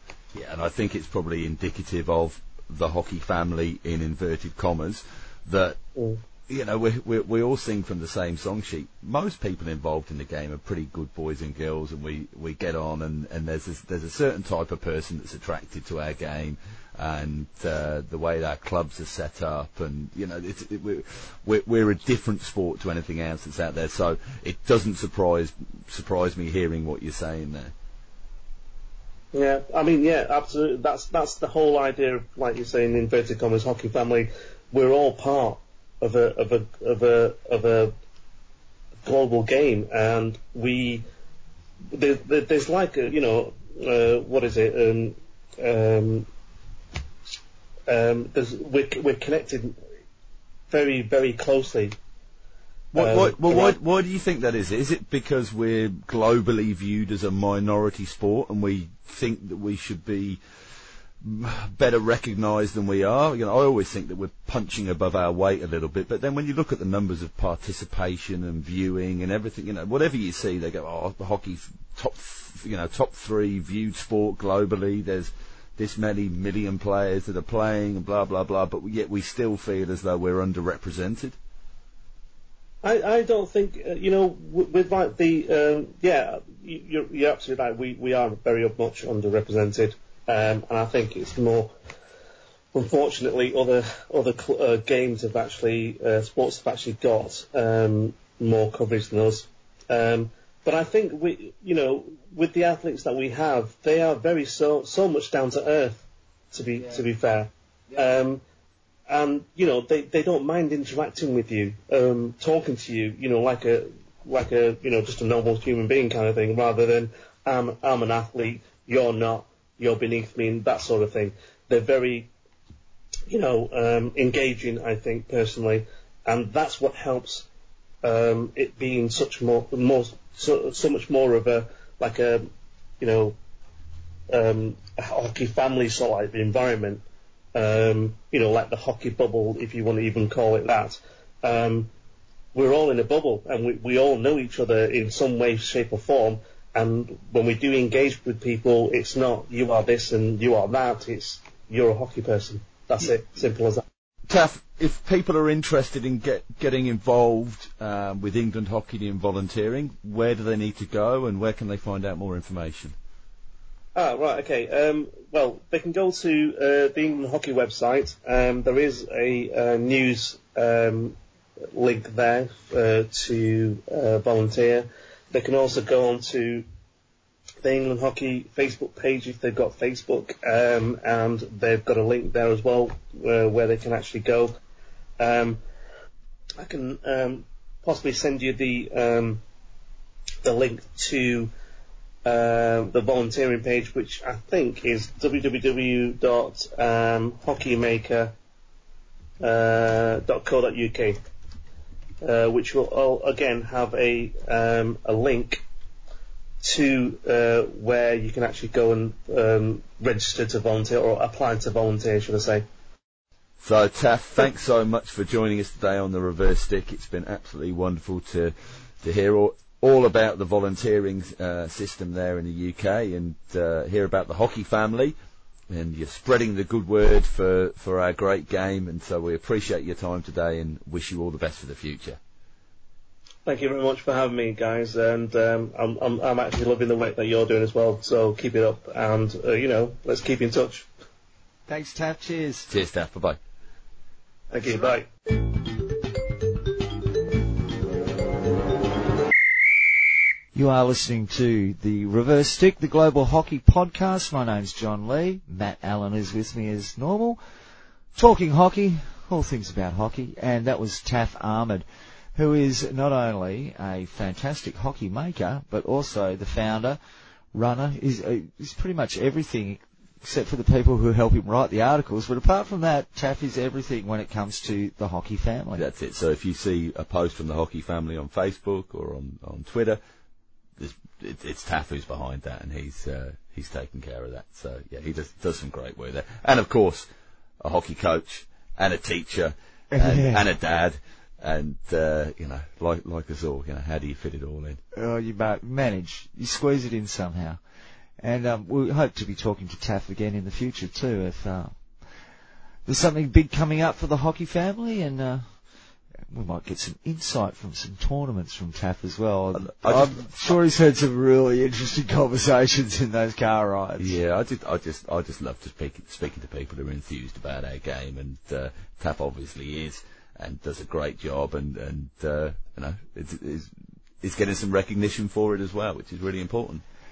Yeah, and I think it's probably indicative of the hockey family in inverted commas that Mm. you know we, we we all sing from the same song sheet. Most people involved in the game are pretty good boys and girls, and we, we get on. And, and there's a, there's a certain type of person that's attracted to our game, and uh, the way our clubs are set up, and you know it's, it, we're, we're we're a different sport to anything else that's out there. So it doesn't surprise surprise me hearing what you're saying there. Yeah, I mean, yeah, absolutely. That's that's the whole idea of, like you're saying, inverted commas, hockey family. We're all part of a of a of a of a global game, and we there, there, there's like a you know uh, what is it um um um there's we're we're connected very very closely. Um, why, well, why, why do you think that is? Is it because we're globally viewed as a minority sport and we think that we should be better recognised than we are? You know, I always think that we're punching above our weight a little bit, but then when you look at the numbers of participation and viewing and everything, you know, whatever you see, they go, oh, the hockey's top, you know, top three viewed sport globally. There's this many million players that are playing and blah blah blah, but yet we still feel as though we're underrepresented. I, I don't think uh, you know with, with like the um, yeah you- you're, you're absolutely right. We, we are very much underrepresented um, and I think it's more unfortunately other other cl- uh, games have actually uh, sports have actually got um, more coverage than us. Um, but I think we you know with the athletes that we have they are very so so much down to earth to be to be fair. Um, and you know they, they don't mind interacting with you, um, talking to you, you know, like a like a you know just a normal human being kind of thing, rather than I'm I'm an athlete, you're not, you're beneath me, and that sort of thing. They're very, you know, um, engaging. I think personally, and that's what helps um, it being such more, more so, so much more of a like a you know um, a hockey family sort of environment, um, you know, like the hockey bubble, if you want to even call it that. Um, we're all in a bubble, and we, we all know each other in some way, shape, or form. And when we do engage with people, it's not you are this and you are that. It's you're a hockey person. That's it. Simple as that. Taff, if people are interested in get, getting involved um, with England hockey and volunteering, where do they need to go, and where can they find out more information? Ah, right, okay. Um, well, they can go to uh, the England Hockey website. Um, there is a uh, news um, link there uh, to uh, volunteer. They can also go on to the England Hockey Facebook page if they've got Facebook, um, and they've got a link there as well uh, where they can actually go. Um, I can um, possibly send you the the link to uh, the volunteering page, which I think is www.hockeymaker.co.uk, uh, which will all, again have a um, a link to uh, where you can actually go and um, register to volunteer or apply to volunteer, should I say. So, Taff, thanks so much for joining us today on the Reverse Stick. It's been absolutely wonderful to to hear all, all about the volunteering uh, system there in the UK and uh, hear about the hockey family. And you're spreading the good word for, for our great game. And so we appreciate your time today and wish you all the best for the future. Thank you very much for having me, guys. And um, I'm, I'm, I'm actually loving the work that you're doing as well. So keep it up. And, uh, you know, let's keep in touch. Thanks, Taff. Cheers. Cheers, Taff. Bye bye. Thank you. Bye. You are listening to the Reverse Stick, the Global Hockey Podcast. My name's John Lee. Matt Allen is with me as normal. Talking hockey, all things about hockey, and that was Taff Ahmed, who is not only a fantastic hockey maker, but also the founder, runner, is, uh, is pretty much everything except for the people who help him write the articles. But apart from that, Taff is everything when it comes to the hockey family. That's it. So if you see a post from the hockey family on Facebook or on, on Twitter, it, it's Taff who's behind that, and he's uh, he's taking care of that. So yeah, he does does some great work there. And of course, a hockey coach and a teacher and, Yeah. and a dad, and uh, you know, like like us all, you know, how do you fit it all in? Oh, you ma- manage. You squeeze it in somehow. And um, we hope to be talking to Taff again in the future too if uh, there's something big coming up for the hockey family and uh, we might get some insight from some tournaments from Taff as well. I I'm sure he's heard some really interesting conversations in those car rides. Yeah, I just, I just, I just love to speak, speaking to people who are enthused about our game, and uh, Taff obviously is, and does a great job, and and uh, you know, it's, it's, it's getting some recognition for it as well, which is really important.